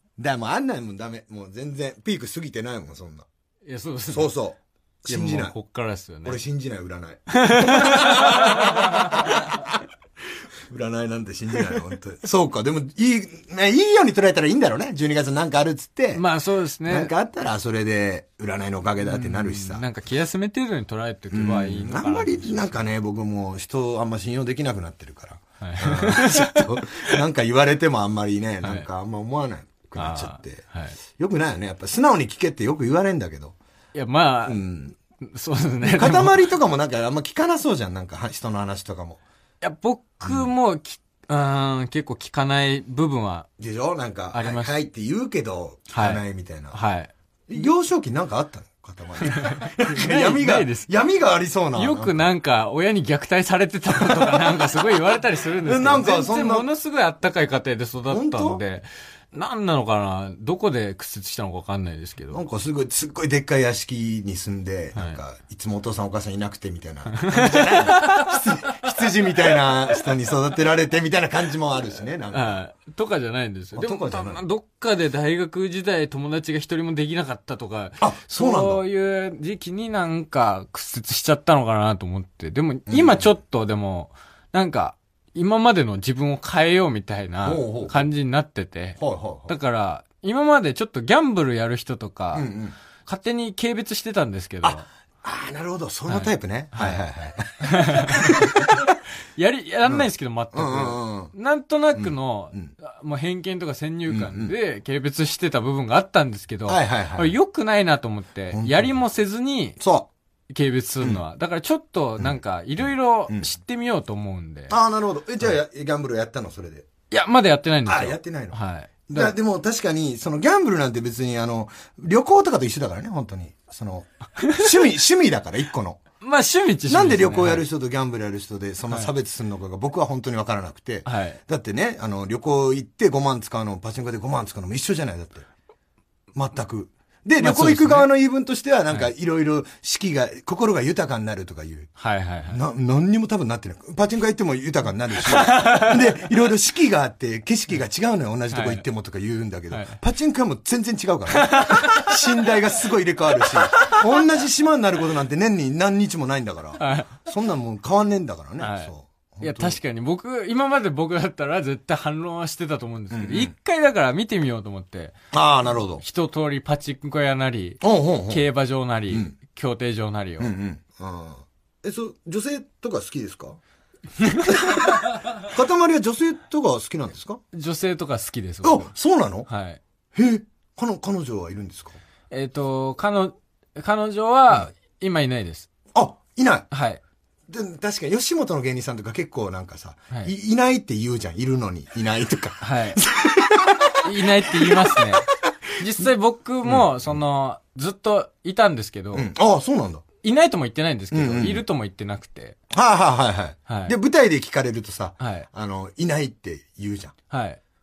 だもうあんなんもんダメ。もう全然、ピーク過ぎてないもん、そんな。いや、そうですそうそう。信じない。こっからですよね俺。信じない、 占い。占いなんて信じない、本当に。そうか、でも、いい、ね、いいように捉えたらいいんだろうね。12月なんかあるっつって。まあそうですね。なんかあったら、それで、占いのおかげだってなるしさ。なんか気休め程度に捉えておけうんばいいのかな。あんまり、なんかね、僕もう人をあんま信用できなくなってるから。はい。うん ちょっと、なんか言われてもあんまりね、なんかあんま思わなくなっちゃって。あーはい。よくないよね。やっぱ素直に聞けってよく言われんだけど。いや、まあ、うん。そうですね。でもい塊とかもなんかあんま聞かなそうじゃん。なんかは人の話とかも。や、僕もき、うーん、結構聞かない部分は、でしょなんか、ありますはいはいって言うけど、聞かないみたいな。はい。幼少期なんかあったの塊。 ない闇がないです、闇がありそうな。よくなんか、親に虐待されてたことがなんかすごい言われたりするんですけど、なんかそんな全然ものすごいあったかい家庭で育ったので、なんなのかなどこで屈折したのかわかんないですけなど。んかすごい、すっごいでっかい屋敷に住んで、はいなんか、いつもお父さんお母さんいなくてみた いな。 羊みたいな人に育てられてみたいな感じもあるしね、なんか。はい。とかじゃないんですよ。あでも、とかじたゃないまどっかで大学時代友達が一人もできなかったとか、あ、そうなんだ。そういう時期になんか屈折しちゃったのかなと思って。でも今ちょっとでも、なんか今までの自分を変えようみたいなほうほう感じになってて。はいはいはだから今までちょっとギャンブルやる人とか、い。うんうん。勝手に軽蔑してたんですけど。あああ、なるほど。そのタイプね。はいはいはい。やり、やらないですけど、全うんうく。んうん。なんとなくの、うんあもう偏見とか先入観で、軽蔑してた部分があったんですけど、はいはいはい。良くないなと思って本当、にやりもせずに、そ軽蔑するのは。だからちょっと、なんか、いろいろ知ってみようと思うんで。う。ああ、なるほど。え、じゃあ、やギャンブルやったのそれで。いや、まだやってないんですよ。あやってないのはい。だだからでも確かに、そのギャンブルなんて別にあの、旅行とかと一緒だからね、本当に。その、趣味、 趣味だから、一個の。まあ、趣味って趣味ですねなんで旅行やる人とギャンブルやる人で、そんな差別するのかが僕は本当にわからなくて。はいはい。だってね、あの、旅行行って5万使うのも、パチンコで5万使うのも一緒じゃない、だって。全く。で、まあ旅行行そうですくね側の言い分としては、なんかはいろいろ四季が、心が豊かになるとかいう。はいはいはい。な、何にも多分なってない。パチンコ行っても豊かになるし。 で、いろいろ四季があって、景色が違うのよ、同じとこ行ってもとか言うんだけど、はいパチンコはもう全然違うから、ね。寝 台がすごい入れ替わるし、同じ島になることなんて年に何日もないんだから、はいそんなんもう変わんねえんだからね。はいそう。いや、本確かに僕、今まで僕だったら絶対反論はしてたと思うんですけど、一、回だから見てみようと思って、当に。ああ、なるほど。一通りパチンコ屋なり、うんうんうん。競馬場なり、うん競艇場なりを、うんうん。え、そう、女性とか好きで すか塊は女性とか好きなんですか女性とか好きです。僕あ、そうなのはい。へえ、かの、彼女はいるんですかえっ、と、彼彼女は、今いないです。あ、いない。はい。で確かに、吉本の芸人さんとか結構なんかさ、はいい、いないって言うじゃん。いるのに、いない とか。はい。いないって言いますね。実際僕も、その、ずっといたんですけど、うん。ああ、そうなんだ。いないとも言ってないんですけど、うんうんいるとも言ってなくて、はいはいはいはい。はいで、舞台で聞かれるとさ、はい。あの、いないって言うじゃん。 はい。